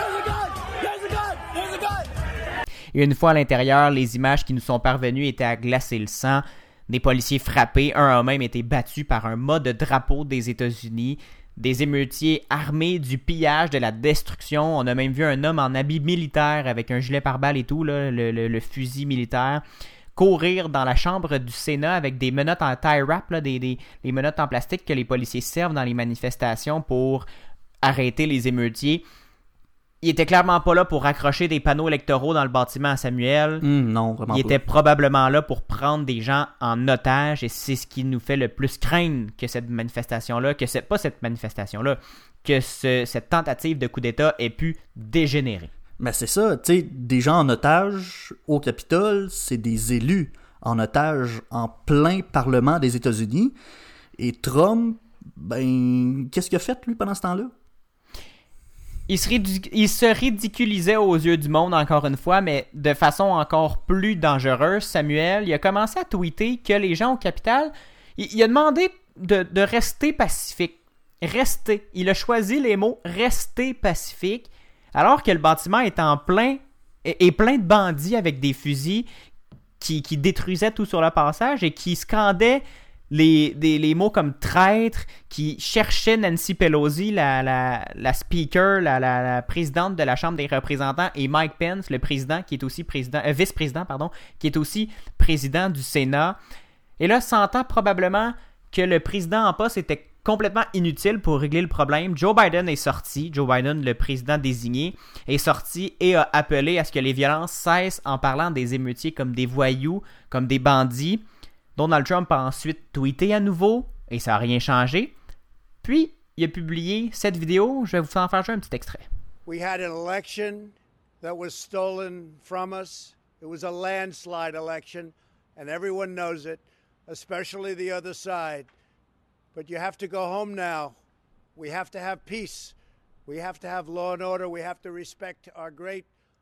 Et une fois à l'intérieur, les images qui nous sont parvenues étaient à glacer le sang. Des policiers frappés, un a même été battu par un mât de drapeau des États-Unis des émeutiers armés du pillage, de la destruction. On a même vu un homme en habit militaire avec un gilet pare-balles et tout, le, fusil militaire, courir dans la chambre du Sénat avec des menottes en tie wrap, des, menottes en plastique que les policiers servent dans les manifestations pour arrêter les émeutiers. Il était clairement pas là pour accrocher des panneaux électoraux dans le bâtiment à Samuel. Hum, non, vraiment Il pas. était probablement là pour prendre des gens en otage et c'est ce qui nous fait le plus craindre que cette manifestation-là, que c'est pas cette manifestation-là, que ce- cette tentative de coup d'État ait pu dégénérer. Mais c'est ça, tu sais, des gens en otage au Capitole, c'est des élus en otage en plein Parlement des États-Unis. Et Trump, ben, qu'est-ce qu'il a fait, lui, pendant ce temps-là? Il se, ridiculisait aux yeux du monde encore une fois, mais de façon encore plus dangereuse. Samuel, il a commencé à tweeter que les gens au Capitole, il, a demandé de, de rester pacifique. Rester. Il a choisi les mots rester pacifique, alors que le bâtiment est en plein est, est plein de bandits avec des fusils qui, qui détruisaient tout sur le passage et qui scandaient les, des- les mots comme traître, qui cherchaient Nancy Pelosi, la, la, la speaker, la, la- la présidente de la Chambre des représentants, et Mike Pence, le président, qui est aussi président, euh, vice-président, pardon, qui est aussi président du Sénat. Et là, sentant probablement que le président en poste était complètement inutile pour régler le problème, Joe Biden est sorti, Joe Biden, le président désigné, est sorti et a appelé à ce que les violences cessent en parlant des émeutiers comme des voyous, comme des bandits. Donald Trump a ensuite tweeté à nouveau et ça n'a rien changé. Puis, il a publié cette vidéo, je vais vous en faire un petit extrait. We had an election that was stolen from us. It was a landslide election, and everyone knows it, especially the other side. But you have to go home now. We have to have peace. We have to have law and order. We have to respect our great